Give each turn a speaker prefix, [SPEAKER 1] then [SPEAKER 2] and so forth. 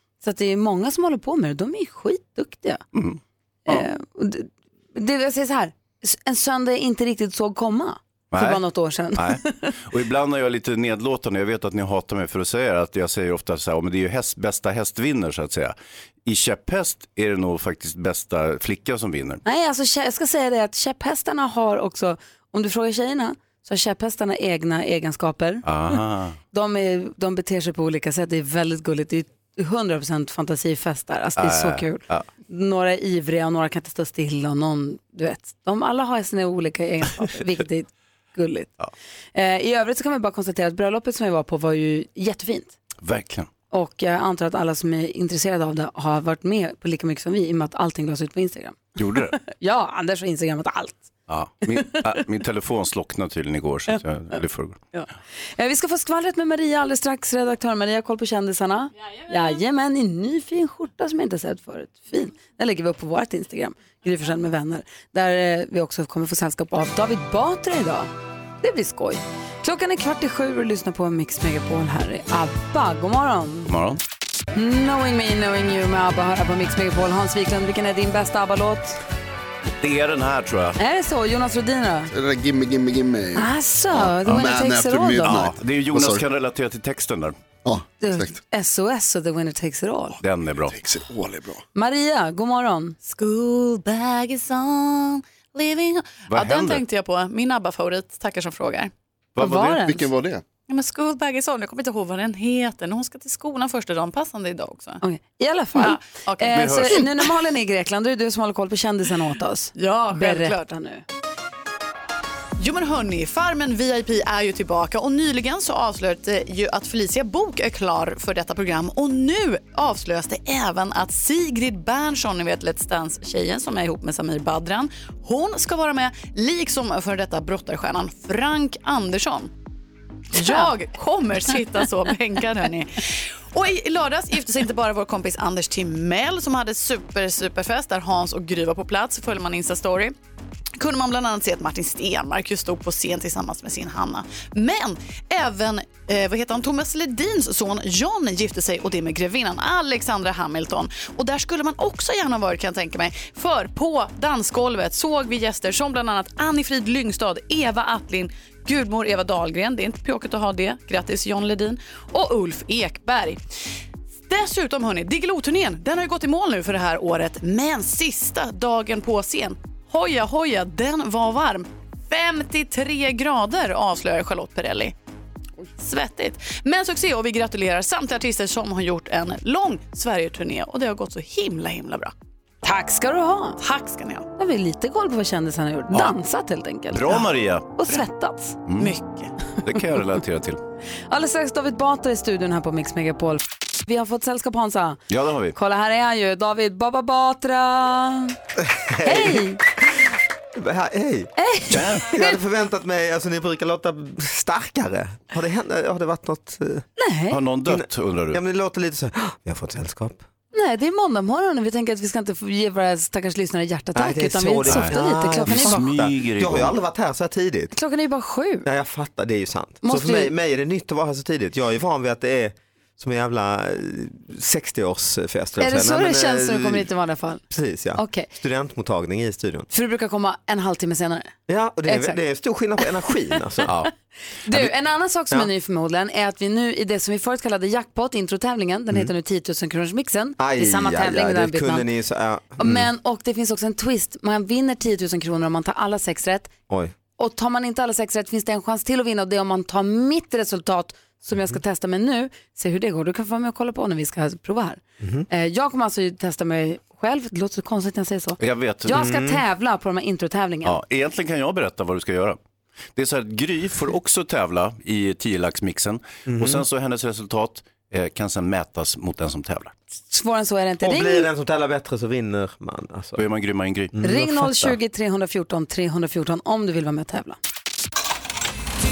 [SPEAKER 1] Så att det är många som håller på med det, de är ju skitduktiga.
[SPEAKER 2] Mm.
[SPEAKER 1] Eh, och det, det, jag säger så här, s- en söndag jag inte riktigt såg komma för
[SPEAKER 2] Nej.
[SPEAKER 1] bara något år sedan.
[SPEAKER 2] Nej. Och ibland är jag lite nedlåtande, jag vet att ni hatar mig för att säga det, att jag säger ofta så här, "Ja, men det är ju häst, bästa häst vinner så att säga. I käpphäst är det nog faktiskt bästa flicka som vinner.
[SPEAKER 1] Nej, alltså kä- jag ska säga det att käpphästarna har också, om du frågar tjejerna, så har käpphästarna egna egenskaper.
[SPEAKER 2] Aha.
[SPEAKER 1] De, är, de beter sig på olika sätt, det är väldigt gulligt. Det är 100% fantasifästar, alltså det är så
[SPEAKER 3] Eh,
[SPEAKER 2] Äh,
[SPEAKER 1] kul.
[SPEAKER 2] ja.
[SPEAKER 1] Några är ivriga och några kan inte stå stilla och någon, du vet. De alla har sina olika egenskaper, vilket är gulligt. Eh, I övrigt så kan vi bara konstatera att bröllopet som jag var på var ju jättefint.
[SPEAKER 2] Verkligen.
[SPEAKER 1] Och jag antar att alla som är intresserade av det har varit med på lika mycket som vi i och med att allting lades ut på Instagram.
[SPEAKER 2] Gjorde det?
[SPEAKER 1] Ja, Anders har Instagramat allt.
[SPEAKER 2] Ja. Min, äh, min telefon slocknade tydligen igår, så att jag, eller i förrgår.
[SPEAKER 1] Eh, Vi ska få skvallret med Maria alldeles strax. Redaktör Maria har koll på kändisarna. Jajamän. i ny fin skjorta som jag inte sett förut. Fin. Den lägger vi upp på vårt Instagram, Gry Forssell med vänner. Där eh, vi också kommer få sällskap av David Batra idag. Det blir skoj. Klockan är kvart i sju och lyssna på Mix Megapol. Här är ABBA. God morgon.
[SPEAKER 2] God morgon.
[SPEAKER 1] Knowing me, knowing you med ABBA här på Mix Megapol. Hans Wiklund, vilken är din bästa ABBA-låt?
[SPEAKER 2] Det är den här tror jag.
[SPEAKER 1] Är det så? Jonas Rhodin då?
[SPEAKER 4] Det där gimme, gimme, gimme.
[SPEAKER 1] Alltså, det var en texter åt
[SPEAKER 2] Ja,
[SPEAKER 1] då.
[SPEAKER 2] det är ju
[SPEAKER 4] Vad
[SPEAKER 2] Jonas
[SPEAKER 4] sa du?
[SPEAKER 2] kan relatera till texten där.
[SPEAKER 4] Ja,
[SPEAKER 1] SOS och The Winner Takes It All.
[SPEAKER 2] Den är bra.
[SPEAKER 4] Takes it all är bra.
[SPEAKER 1] Maria, god morgon.
[SPEAKER 5] Schoolbag is on, living...
[SPEAKER 4] Vad
[SPEAKER 5] ja, den
[SPEAKER 4] händer?
[SPEAKER 5] tänkte jag på. Min ABBA-favorit, tackar som frågar.
[SPEAKER 4] Vilken var det?
[SPEAKER 5] Ja, men Schoolbag is on, jag kommer inte ihåg vad den heter. Men Hon ska till skolan första dagen, passande idag också.
[SPEAKER 1] I alla fall.
[SPEAKER 5] Ja, okej.
[SPEAKER 1] Eh, så nu när Malin är i Grekland, då är det du som håller koll på kändisarna åt oss.
[SPEAKER 5] Ja,
[SPEAKER 1] Berätta
[SPEAKER 5] självklart.
[SPEAKER 1] nu.
[SPEAKER 5] Jo men hörni, Farmen VIP är ju tillbaka och nyligen så avslöjades det ju att Felicia Bok är klar för detta program och nu avslöjas det även att Sigrid Bernson, ni vet Let's Dance-tjejen som är ihop med Samir Badran, hon ska vara med liksom för detta brottarstjärnan Frank Andersson. Jag kommer sitta så bänkad hörni. Och i lördags gifte sig inte bara vår kompis Anders Timell som hade super superfest där Hans och Gry var på plats, följer man Insta-story kunde man bland annat se att Martin Stenmark just stod på scen tillsammans med sin Hanna. Men även eh, vad heter han, Thomas Ledins son John gifte sig och det med grevinnan Alexandra Hamilton. Och där skulle man också gärna ha varit kan jag tänka mig. För på dansgolvet såg vi gäster som bland annat Annie-Frid Lyngstad, Eva Attlin, gudmor Eva Dahlgren, det är inte pjåkigt att ha det, grattis John Ledin, och Ulf Ekberg. Dessutom hörni, Diggiloo-turnén, den har ju gått i mål nu för det här året, men sista dagen på scen, hoja hoja, den var varm. 53 grader avslöjar Charlotte Perrelli. Svettigt. Men succé och vi gratulerar samtliga artister som har gjort en lång Sverigeturné och det har gått så himla himla bra.
[SPEAKER 1] Tack ska du ha.
[SPEAKER 5] Tack ska ni ha.
[SPEAKER 1] Då har vi lite koll på vad kändisarna har gjort. Dansat helt enkelt.
[SPEAKER 2] Bra Maria!
[SPEAKER 1] Och svettats.
[SPEAKER 2] Mm. Det kan jag relatera till.
[SPEAKER 1] Alldeles strax David Batra i studion här på Mix Megapol. Vi har fått sällskap Hansa.
[SPEAKER 2] Ja, det har vi.
[SPEAKER 1] Kolla här är han ju, David Baba Batra. Hej!
[SPEAKER 6] Ha- Hej!
[SPEAKER 1] Hej!
[SPEAKER 6] Jag hade förväntat mig, alltså ni brukar låta starkare. Har det, hänt, har det varit något? eh?
[SPEAKER 1] Nej.
[SPEAKER 2] Har någon dött undrar du?
[SPEAKER 6] Ja men det låter lite så, här, "Åh, vi har fått sällskap.
[SPEAKER 1] Nej, det är måndag morgon och vi tänker att vi ska inte få ge våra stackars lyssnare hjärtattack
[SPEAKER 6] Nej, det är
[SPEAKER 1] utan
[SPEAKER 6] så
[SPEAKER 1] vi
[SPEAKER 6] det är.
[SPEAKER 1] softar lite. Klockan
[SPEAKER 6] Vi
[SPEAKER 1] är, bara,
[SPEAKER 6] smyger igång. Jag har ju aldrig varit här så här tidigt.
[SPEAKER 1] klockan är ju bara sju.
[SPEAKER 6] Nej jag fattar, det är ju sant.
[SPEAKER 1] Måste
[SPEAKER 6] så för mig,
[SPEAKER 1] ju-
[SPEAKER 6] mig är det nytt att vara här så tidigt. Jag är ju van vid att det är som en jävla eh, 60-årsfest.
[SPEAKER 1] Är det så det känns när
[SPEAKER 6] när
[SPEAKER 1] du kommer hit i vanliga fall?
[SPEAKER 6] eh, Precis ja.
[SPEAKER 1] Okej.
[SPEAKER 6] Studentmottagning i studion.
[SPEAKER 1] För du brukar komma en halvtimme senare.
[SPEAKER 6] Ja, och det är,
[SPEAKER 1] Exakt.
[SPEAKER 6] det är stor skillnad på energin alltså. ja.
[SPEAKER 1] Du, en annan sak som
[SPEAKER 6] Ja.
[SPEAKER 1] är ny förmodligen är att vi nu i det som vi förut kallade jackpot, introtävlingen,
[SPEAKER 6] Mm.
[SPEAKER 1] den heter nu 10 000 kronors mixen. det är samma tävling, den har
[SPEAKER 6] det
[SPEAKER 1] bytt namn.
[SPEAKER 6] kunde ni så, ja. mm.
[SPEAKER 1] Men, och det finns också en twist, man vinner 10 000 kronor om man tar alla sex rätt.
[SPEAKER 6] Oj.
[SPEAKER 1] Och tar man inte alla sex rätt finns det en chans till att vinna och det är om man tar mitt resultat som jag ska
[SPEAKER 6] Mm.
[SPEAKER 1] testa med nu. Se hur det går, du kan få vara med och kolla på när vi ska prova här.
[SPEAKER 6] Mm-hmm.
[SPEAKER 1] Eh, Jag kommer alltså ju testa mig själv, det låter så konstigt när jag säger så.
[SPEAKER 2] Jag vet.
[SPEAKER 1] Jag ska
[SPEAKER 2] Mm.
[SPEAKER 1] tävla på de här introtävlingarna.
[SPEAKER 2] Ja, egentligen kan jag berätta vad du ska göra. Det är så här, att Gry får också tävla i 10-laxmixen
[SPEAKER 4] Mhm.
[SPEAKER 2] och sen så hennes resultat eh, kan sen mätas mot den som tävlar.
[SPEAKER 1] Svårare än så är det inte.
[SPEAKER 6] Och
[SPEAKER 1] Ring-
[SPEAKER 6] blir den som tävlar bättre så vinner man. Alltså. Då
[SPEAKER 2] är man grymmare än Gry.
[SPEAKER 1] Mm. Ring 020 314 314 om du vill vara med och tävla.